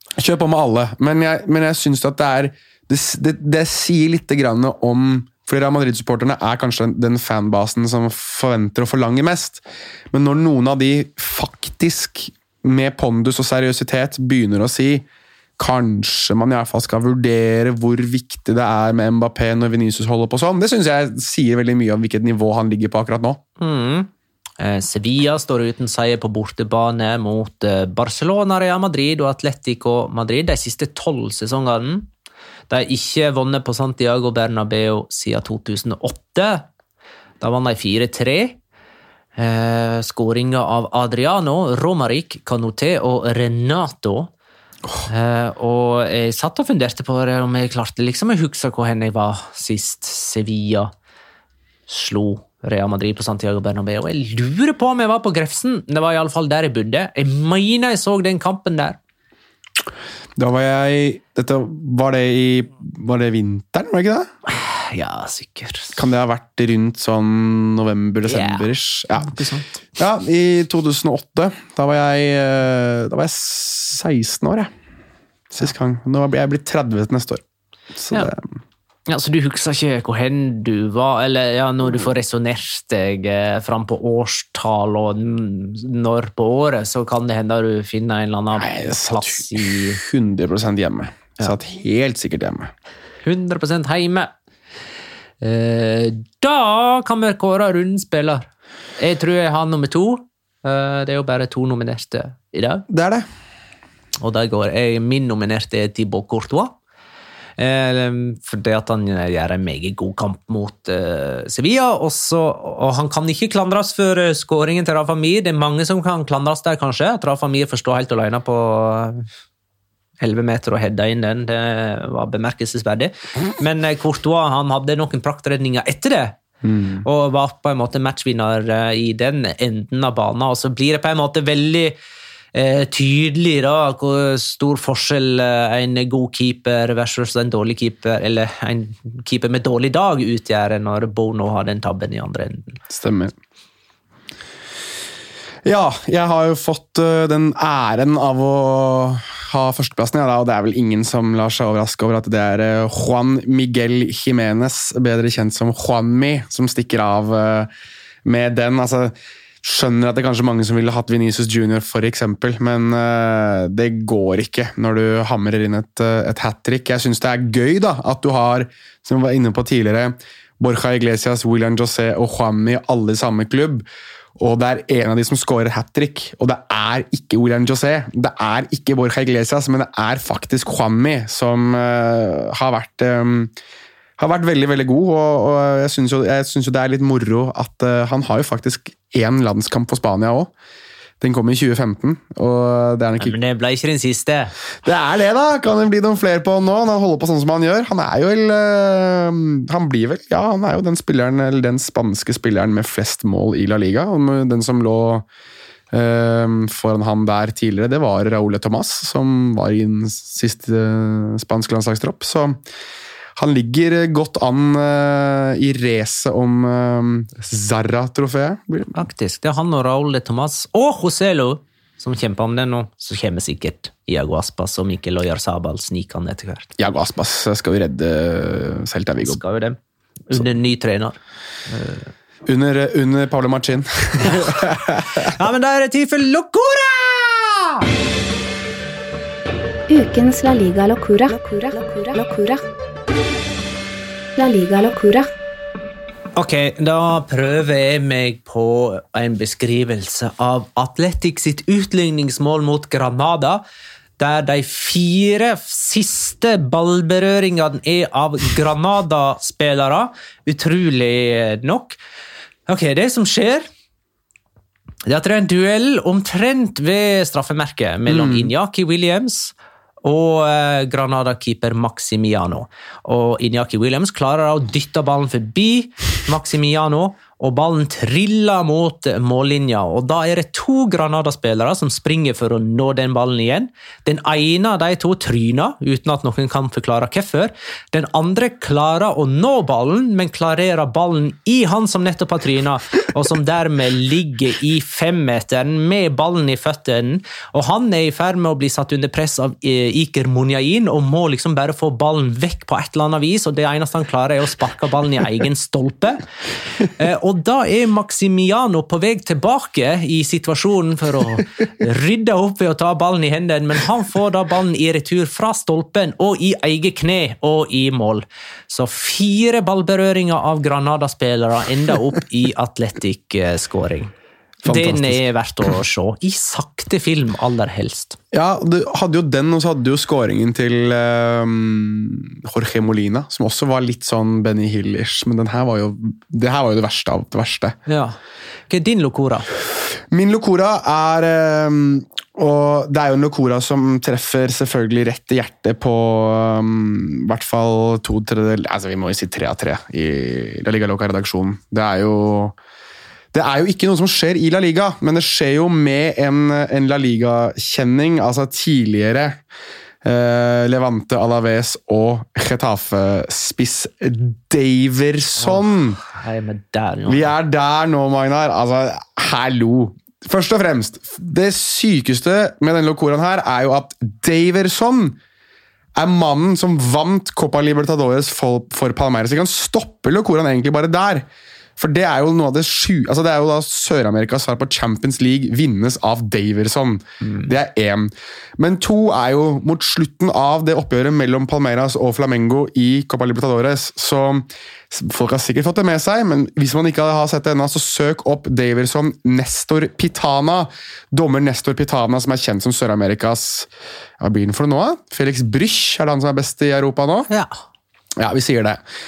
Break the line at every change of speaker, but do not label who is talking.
Kjør på med alle. Men jeg, men jeg syns at det er det, det, det sier litt grann om fordi Real Madrid-supporterne er kanskje den fanbasen som forventer og forlanger mest. Men når noen av de faktisk, med pondus og seriøsitet, begynner å si Kanskje man i hvert fall skal vurdere hvor viktig det er med Mbappé når Venezia holder på sånn. Det syns jeg sier veldig mye om hvilket nivå han ligger på akkurat nå.
Eh, Sevilla står uten seier på bortebane mot eh, Barcelona, Real Madrid og Atletico Madrid de siste tolv sesongene. De har ikke vunnet på Santiago Bernabeu siden 2008. Da vant de 4-3. Eh, Skåringer av Adriano, Romaric, Canoté og Renato. Eh, og jeg satt og funderte på det, om jeg klarte liksom å huske hvor jeg var sist Sevilla slo Real Madrid på Santiago Bernabeu. Jeg lurer på om jeg var på Grefsen. Det var iallfall der jeg bodde. Jeg mener jeg så den kampen der.
Da var jeg dette, Var det i Var det vinteren, var det ikke det?
Ja, sikkert.
Kan det ha vært rundt sånn november-desember-ish? Ja.
Ikke sant?
ja, i 2008. Da var jeg, eh, da var jeg 16 år, jeg. Sist gang. Nå blir jeg blitt 30 til neste år. Så
Ja.
det,
Ja, Så du husker ikke hvor hen du var, eller ja, når du får resonnert deg eh, fram på årstall og når på året, så kan det hende du finner en eller annen
Nei, jeg satt
plass i
100% hjemme. Jeg satt helt sikkert hjemme.
100% hjemme. Eh, da kan vi kåre rundens spiller. Jeg tror jeg har nummer to. Eh, det er jo bare to nominerte i dag.
Det er det.
Og der går jeg, min nominerte er Thibaut Courtois. For fordi at han gjør en meget god kamp mot eh, Sevilla. Også, og han kan ikke klandres for eh, skåringen til Rafa Mir. Det er mange som kan klandres der, kanskje. At Rafa Mir får stå helt alene på eh, 11 meter og heada inn den. Det var bemerkelsesverdig. Men eh, Courtois han hadde noen praktredninger etter det. Og var på en måte matchvinner eh, i den enden av banen. Og så blir det på en måte veldig eh, tydelig da, hvor stor forskjell eh, en god keeper versus en dårlig keeper, eller en keeper med dårlig dag utgjør når Bono har den tabben i andre enden.
Stemmer. Ja, jeg har jo fått den æren av å ha førsteplassen, ja, da, og det er vel ingen som lar seg overraske over at det er øh, Juan Miguel Jimenez, bedre kjent som Juanmi, som stikker av øh, med den. Altså, skjønner at det er kanskje mange som ville hatt Venezia Junior, eksempel, men uh, det går ikke når du hamrer inn et, et hat trick. Jeg syns det er gøy da, at du har, som vi var inne på tidligere, Borja Iglesias, William José og Juanmi alle i samme klubb. Og det er en av de som scorer hat trick, og det er ikke William José. Det er ikke Borja Iglesias, men det er faktisk Juanmi som uh, har vært um, har vært veldig veldig god, og, og jeg syns jo, jo det er litt moro at uh, han har jo faktisk én landskamp for Spania òg. Den kom i 2015, og det er nok ikke
Men det ble ikke den siste.
Det er det, da! Kan det bli noen flere på nå? Når han holder på sånn som han gjør. Han er jo vel øh, Han blir vel Ja, han er jo den spilleren, eller den spanske spilleren med flest mål i La Liga. Den som lå øh, foran ham der tidligere, det var Raúl Tomàs, som var i den siste øh, spanske landslagstropp. Så han ligger godt an uh, i racet om uh, Zarra-trofeet.
Faktisk. Det er han og Raúl de Tomas og Joselo som kjemper om det nå. Så kommer sikkert Iago Aspas og Mikkel Oyarzabal snikende etter hvert.
Iago Aspas skal jo redde Celta Viggo.
Skal jo det. Under ny trener.
Under, under Pablo Machin.
Ja, men da er det tid for Locora!
Ukens La Liga Locura. Locura. Locura. Locura. La Liga Locura.
Ok, da prøver jeg meg på en beskrivelse av Atletic sitt utligningsmål mot Granada, der de fire siste ballberøringene er av Granada-spillere. Utrolig nok. Ok, det som skjer det er at det er en duell omtrent ved straffemerket mellom Inyaki Williams og eh, Granada-keeper Maximiano. Og Inyaki Williams klarer å dytte ballen forbi Maximiano, og ballen triller mot mållinja. Og Da er det to Granada-spillere som springer for å nå den ballen igjen. Den ene av de to tryner, uten at noen kan forklare hvorfor. Den andre klarer å nå ballen, men klarerer ballen i han som nettopp har tryna, og som dermed ligger i femmeteren med ballen i føttene. Og han er i ferd med å bli satt under press av eh, Iker Munyain og må liksom bare få ballen vekk på et eller annet vis, og det eneste han klarer, er å sparke ballen i egen stolpe. Eh, Og da er Maximiano på vei tilbake i situasjonen for å rydde opp ved å ta ballen i hendene, men han får da ballen i retur fra stolpen og i eget kne og i mål. Så fire ballberøringer av Granada-spillere ender opp i Atletic-skåring. Den er verdt å se. I sakte film, aller helst.
Ja, du hadde jo den, og så hadde du jo scoringen til um, Jorge Molina, som også var litt sånn Benny Hill-ish, men den her var jo, det her var jo det verste av det verste.
Ja. Hva er din locora?
Min locora er um, Og det er jo en locora som treffer selvfølgelig rett i hjertet på um, i hvert fall to tredjedeler Altså, vi må jo si tre av tre i La Liga Loca-redaksjonen. Det er jo det er jo ikke noe som skjer i La Liga, men det skjer jo med en, en La Liga-kjenning, altså tidligere eh, Levante Alaves og Getafe-spiss Daverson.
Oh, der.
Vi er der nå, Magnar. Altså, hallo! Først og fremst, det sykeste med denne locoraen her er jo at Daverson er mannen som vant Copa Libertadores for, for Palmeiras. Vi kan stoppe locoraen egentlig bare der. For det er jo noe av det sju... Altså det er jo da Sør-Amerikas svar på Champions League vinnes av Daverson. Det er én. Men to er jo mot slutten av det oppgjøret mellom Palmeiras og Flamengo i Copa Libertadores. Så folk har sikkert fått det med seg, men hvis man ikke har sett det ennå, så søk opp Daverson Nestor Pitana. Dommer Nestor Pitana, som er kjent som Sør-Amerikas Hva blir den for noe? da? Felix Brüch er det han som er best i Europa nå?
ja.
Ja, vi sier det.